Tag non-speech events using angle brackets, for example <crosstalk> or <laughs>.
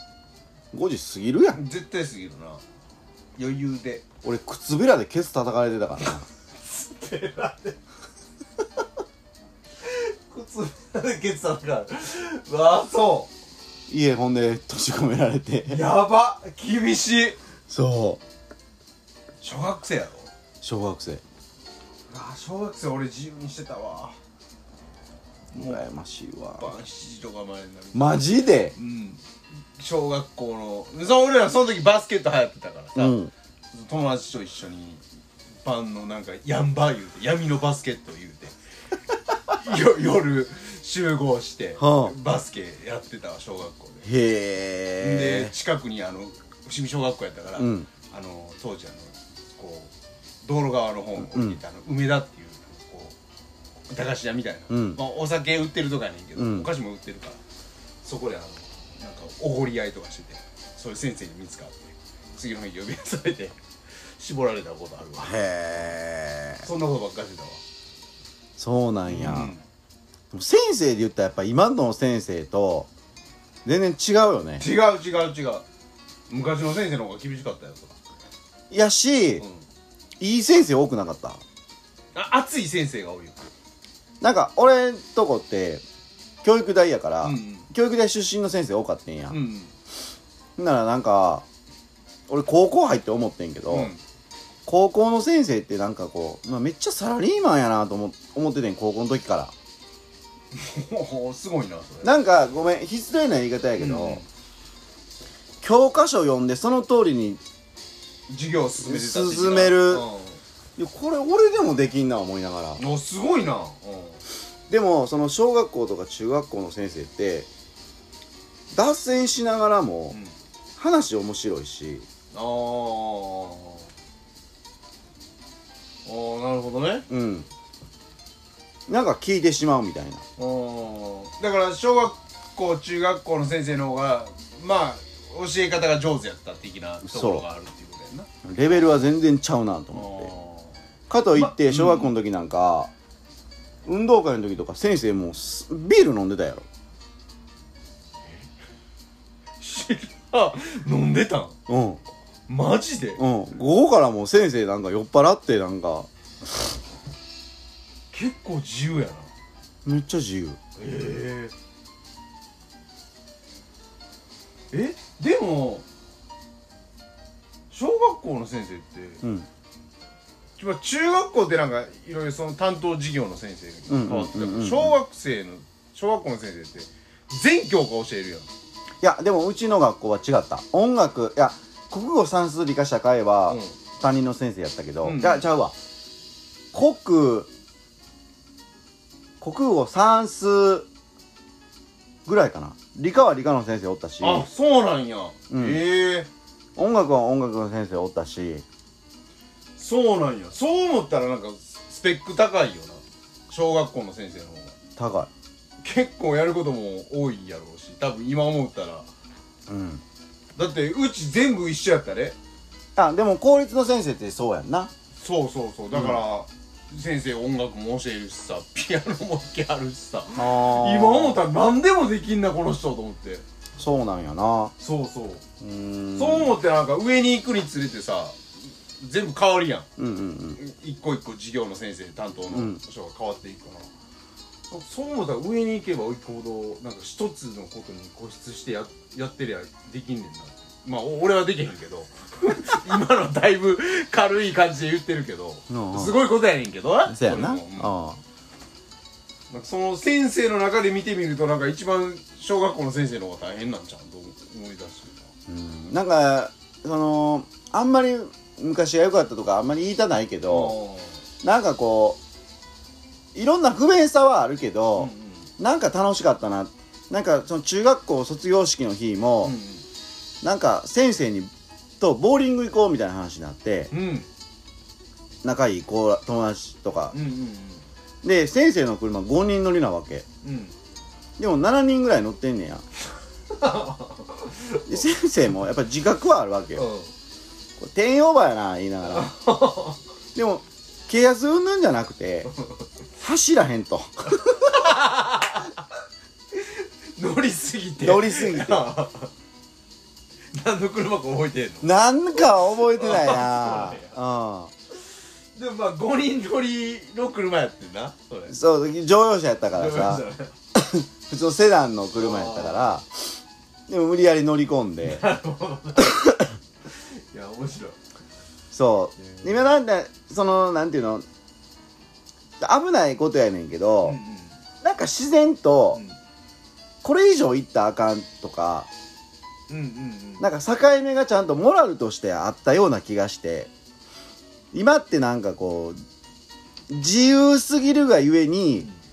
5時過ぎるやんうん絶対すぎるな余裕で俺靴べらでケツ叩かれてた <laughs> からな靴でケツさんがうわあそ家ほんで閉じ込められてうやば厳しいそう小学生やろ小学生ああ小学生俺自由にしてたわ羨ましいわ晩7時とかまでになるマジでうん小学校のその俺らその時バスケット流行ってたからさ、うん友達と一緒にパンのなんかヤンバー言うて闇のバスケット言う <laughs> てよ夜集合して、はあバスケやってたわ小学校へで、でえ近くにあの伏見小学校やったから、うんあの当時あのこう道路側の方に降りて、あの梅田っていうこう駄菓子屋みたいな、うんまあ、お酒売ってるとかやねんけど、うんお菓子も売ってるからそこであのなんかおごり合いとかしててそういう先生に見つかって次の日呼び出されて絞られたことあるわへえそんなことばっかりしてたわそうなんや、うんでも先生で言ったらやっぱ今の先生と全然違うよね違う違う違う昔の先生の方が厳しかったよとか、いやし、うん、いい先生多くなかったあ熱い先生が多いよなんか俺んとこって教育大やから、うん教育大出身の先生多かってんや、うんうん、んならなんか俺高校入って思ってんけど、うん高校の先生ってなんかこう、まあ、めっちゃサラリーマンやなと思思っててん高校の時からおおすごいなそれなんかごめん失礼な言い方やけど、うん教科書読んでその通りに授業を進めてた時期が進めるうんいやこれ俺でもできんな思いながらおすごいな、うん、でもその小学校とか中学校の先生って脱線しながらも話面白いしあーあーなるほどねうんなんか聞いてしまうみたいなうんだから小学校中学校の先生の方がまあ教え方が上手やった的なところがあるっていうことやんなレベルは全然ちゃうなと思ってかといっまうてん小学校の時なんか、運動会の時とか先生もうすビール飲んでたやろあー飲んでたんうんマジでうん午後からもう先生なんか酔っ払ってなんか結構自由やなめっちゃ自由えええでも小学校の先生ってうんまあ中学校ってなんかいろいろその担当授業の先生が変わってたからうんうんうんうん小学生の小学校の先生って全教科教えるやんいやでもうちの学校は違った音楽いや国語算数理科社会はうん担任の先生やったけど、うんじゃあちゃうわ国国語算数ぐらいかな理科は理科の先生おったしあそうなんや、んええ音楽は音楽の先生おったしそうなんやそう思ったらなんかスペック高いよな小学校の先生の方高が結構やることも多いやろうし多分今思ったらいうんだってうち全部一緒やったねあでも公立の先生ってそうやんなそうそうそうだから、先生音楽も教えるしさピアノも弾きあるしさ今今思ったら何でもできんなこの人と思ってそうなんやなそうそう、うーんそう思ってなんか上に行くにつれてさ全部変わるやんうんうんうん一個一個授業の先生担当うんの人が変わっていくから、そう思ったら上に行けば行くほどなんか一つのことに固執してややってりゃできんねんなまあお俺はできへんけど <laughs> 今のだいぶ軽い感じで言ってるけど、うんうんすごいことやねんけどなそうやなこうれもうんなんんかその先生の中で見てみるとなんか一番小学校の先生の方が大変なんちゃうんと思い出してうんなんかそのあんまり昔が良かったとかあんまり言いたないけたど、なんかこういろんな不便さはあるけうんうどん、なんか楽しかったななんかその中学校卒業式の日も、なんか先生にとボーリング行こうみたいな話になってうんうん仲いい子ら友達とかうんうんで先生の車5人乗りなわけうんうんでも7人ぐらい乗ってんねやで先生もやっぱ自覚はあるわけようんこれ転用場やな言いながらでも契約うんぬんじゃなく <laughs> て走らへんと乗りすぎて乗りすぎて何の車か覚えてんのなんか覚えてないあ <laughs> なでもまあ5人乗りの車やってんなそれうんそう乗用車やったからさどういうことだ普通のセダンの車やったからでも無理やり乗り込ん <laughs> でいや面白いそう今なんでそのなんていうの危ないことやねんけど、うんなんか自然とこれ以上行ったらあかんとかうんうんうんなんか境目がちゃんとモラルとしてあったような気がして今ってなんかこう自由すぎるがゆえに